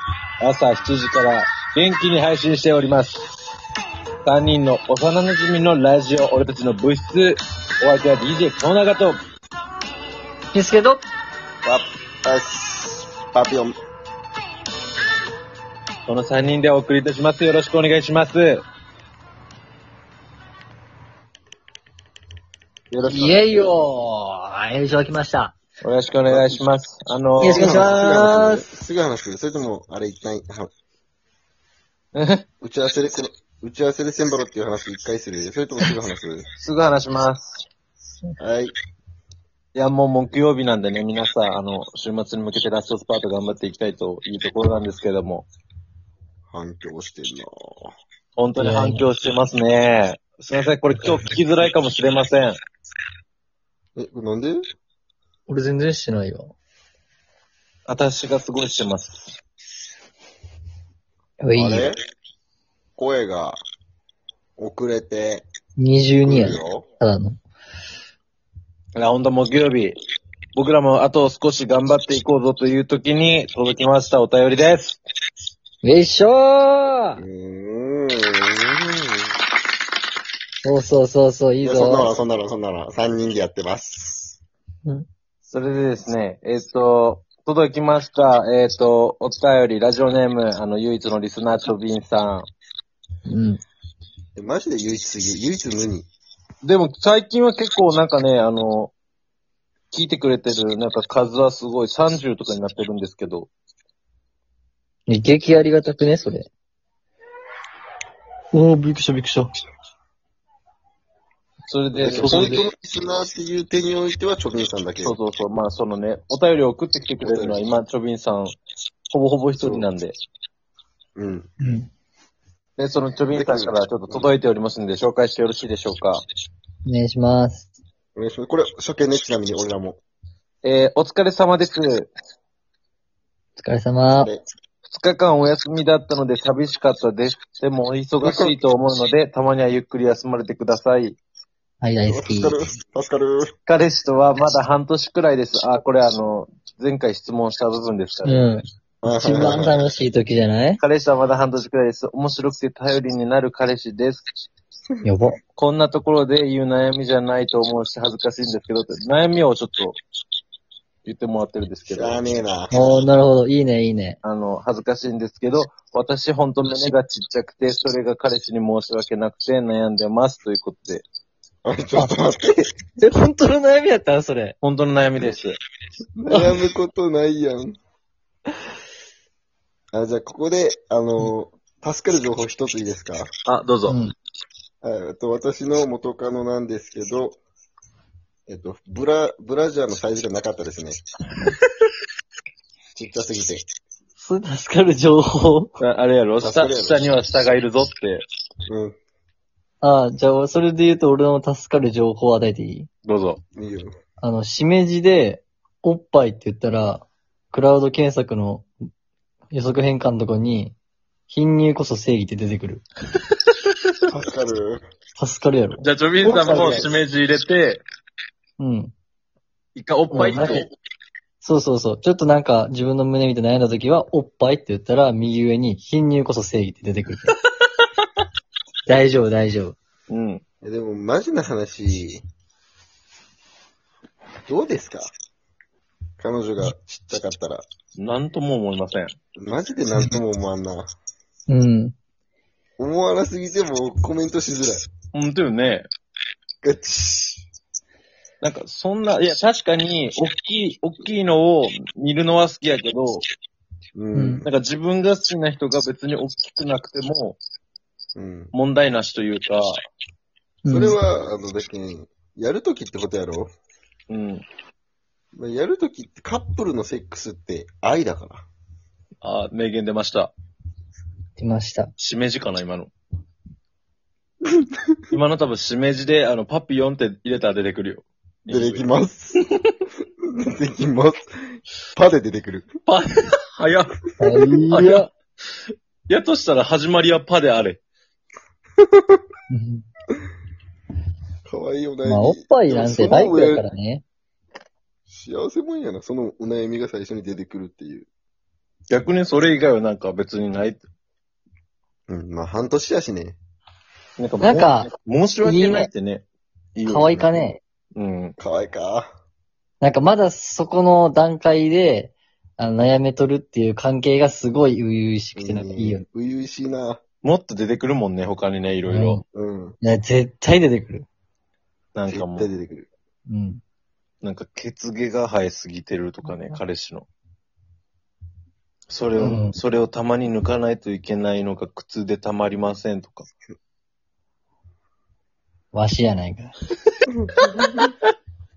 朝7時から元気に配信しております。3人の幼馴染のラジオ、俺たちの部室、お相手は DJ コーナガと、ですけど、パパス、パピオン。この3人でお送りいたします。よろしくお願いします。よろしくおイ願い。エイよー優勝来ました。よろしくお願いします。あのー、よろしくお願いしますすぐ話するそれとも、あれ一旦、はます。打ち合わせで、この打ち合わせでせんばろっていう話一回する。それともすぐ話すすぐ話します。はい。いや、もう木曜日なんでね、皆さん、あの、週末に向けてラストスパート頑張っていきたいというところなんですけども、反響してんな本当に反響してますね。すいません、これ今日聞きづらいかもしれません。え、なんで俺全然してないよ。私がすごいしてます。ういあれ声が、遅れて、 22来やるな。よ。ただの。いや、ほんと木曜日、僕らもあと少し頑張っていこうぞという時に届きましたお便りです。よいしょうーーん。そうそうそうそう、いいいやそんなの、ぞ。そんなの、そんなの。三人でやってます。それでですね、えっ、と、届きました、えっ、と、お便り、ラジオネーム、あの、唯一のリスナー、チョビンさうん。えマジで唯一すぎ、唯一無二。ん。でも、最近は結構なんかね、あの、聞いてくれてる、なんか数はすごい30とかになってるんですけど、激ありがたくね、それ。おー、びっくりした、びっくりした。それで、本当のリスナーっていう点においては、チョキンさんだけ。そうそうそう。まあ、そのね、お便りを送ってきてくれるのは今、チョビンさん、ほぼほぼ一人なんで。うん。うん。で、そのチョビンさんからちょっと届いておりますんで、紹介してよろしいでしょうか。お願いします。お願いします。これ、初見ね、ちなみに俺らも。えー、お疲れ様です。2お疲れ様。れ日間お休みだったので寂しかったです。でも、お忙しいと思うので、たまにはゆっくり休まれてください。はい、大好助きか。る。助かる。彼氏とはまだ半年くらいです。あ、これあの、前回質問した部分ですからね。うん。一番い。楽しい時じゃない彼氏とはまだ半年くらいです。面白くて頼りになる彼氏です。やば。こんなところで言う悩みじゃないと思うし恥ずかしいんですけどって、悩みをちょっと言ってもらってるんですけ知ど、らねえな。おー、なるほど。いいね、いいね。あの、恥ずかしいんですけど、私ほんと胸がちっちゃくて、それが彼氏に申し訳なくて悩んでますということで、 あちょっと待って。え、本当の悩みやったんそれ。本当の悩みです。悩むことないやん。あ、じゃあ、ここで、あの、助かる情報一ついいですかあ、どううぞ。ん。えっと、私の元カノなんですけど、えっと、ブラ、ブラジャーのサイズがなかった ですね。ちっちゃすぎて。それ助かる情報。ああれやろあそ下、れやろ下には下がいるぞって。うああ、じゃあ、それで言うと俺の助かる情報を与えていいどうぞ。ん。いいよ。あの、しめじで、おっぱいって言ったら、クラウド検索の予測変換のとこに、貧乳こそ正義って出てくる。助かる。助かるやろ。じゃあ、ジョビンさんもしめじ入れて、うん。一回おっぱいっうんはてい。そうそうそう。ちょっとなんか、自分の胸みたいに悩んだ時は、おっぱいって言ったら、右上に、貧乳こそ正義って出て くる。大丈夫、大丈夫。うん。えでも、マジな話、どうですか彼女がちっちゃかったら。なんとも思いません。マジでなんとも思わんな。うん。思わなすぎてもコメントしづらい。ほんとよね。ガチ。なんか、そんな、いや、確かに、大きい、大きいのを見るのは好きやけど、うん。なんか自分が好きな人が別に大きくなくてもうん。問題なしというか、それうん、は、あの、別に、やるときってことやろうん。まあやるときってカップルのセックスって愛だから。あー名言出ました。出ました。しめじかな、今 の。今の多分しめじで、あの、パピヨンって入れたら出てくるよ。出てきます。出てきます。パで出てくる。パ、早っ。い早っや。。やとしたら始まりはパであれ。うんかわいいお題。まあ、おっぱいなんてでもバそイのク上だからね。幸せもんやな。そのお悩みが最初に出てくるっていう。逆にそれ以外はなんか別にない。うん、まあ半年やしね。なんかもうなんか、申し訳ないってね。いいよ可愛いか。ね。うん。可愛いか。なんかまだそこの段階で、あの、悩めとるっていう関係がすごい初々しくてなんかいいよね。うん。初々しいな。もっと出てくるもんね、他にね、いろいろ。うん。いや、絶対出てくる。なん絶かも対う、出てくる。 うん。なんか、血毛が生えすぎてるとかね、彼氏の。それを、うんそれをたまに抜かないといけないのが苦痛でたまりませんとか。わしやな いか。